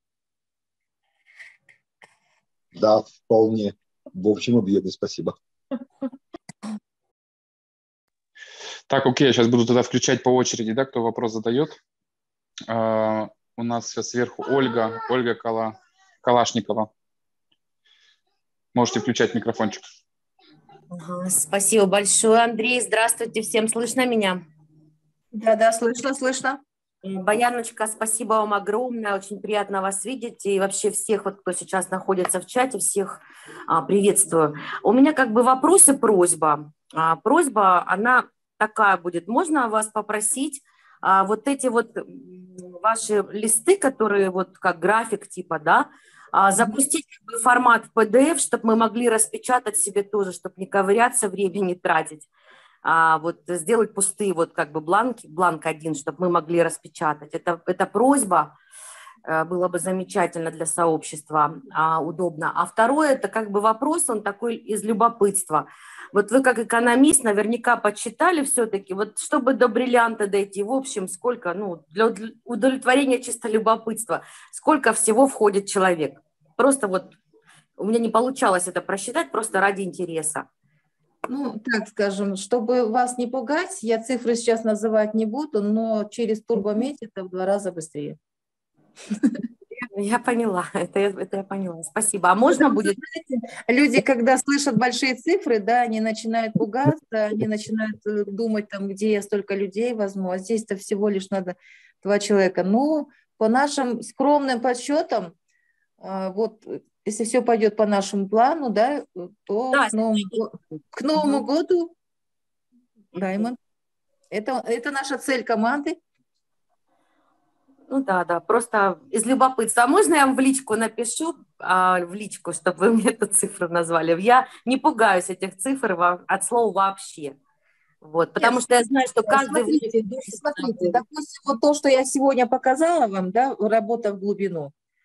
Да, вполне. В общем объеме спасибо. Так, окей, я сейчас буду тогда включать по очереди, да, кто вопрос задает. Uh, у нас сейчас сверху Ольга, Ольга Кала, Калашникова. Можете включать микрофончик. спасибо большое, Андрей. Здравствуйте всем. Слышно меня? Да, да, слышно, слышно. Баяночка, спасибо вам огромное, очень приятно вас видеть, и вообще всех, вот, кто сейчас находится в чате, всех а, приветствую. У меня как бы вопрос и просьба. А, просьба, она такая будет, можно вас попросить а, вот эти вот ваши листы, которые вот как график типа, да, а, запустить формат PDF, чтобы мы могли распечатать себе тоже, чтобы не ковыряться, времени тратить а, вот сделать пустые вот как бы бланки, бланк один, чтобы мы могли распечатать. Это, это просьба. э, было бы замечательно для сообщества, а, удобно. А второе, это как бы вопрос, он такой из любопытства. Вот вы как экономист наверняка подсчитали все-таки, вот чтобы до бриллианта дойти, в общем, сколько, ну, для удовлетворения чисто любопытства, сколько всего входит человек? Просто вот у меня не получалось это просчитать, просто ради интереса. Ну, так скажем, чтобы вас не пугать, я цифры сейчас называть не буду, но через турбомет это в два раза быстрее. Я поняла, это, это я поняла. Спасибо. А можно Потому будет? Знаете, люди, когда слышат большие цифры, да, они начинают пугаться, они начинают э, думать, там, где я столько людей возьму, а здесь-то всего лишь надо два человека. Но по нашим скромным подсчетам, а, вот если все пойдет по нашему плану, да, то да, к, Новому, к Новому угу. году, Даймонд, это, это наша цель команды. Ну да, да, просто из любопытства. А можно я вам в личку напишу, а, в личку, чтобы вы мне эту цифру назвали? Я не пугаюсь этих цифр от слова вообще. Вот, потому Нет, что я знаю, что каждый... Смотрите, смотрите, допустим, вот то, что я сегодня показала вам, да, работа в глубину,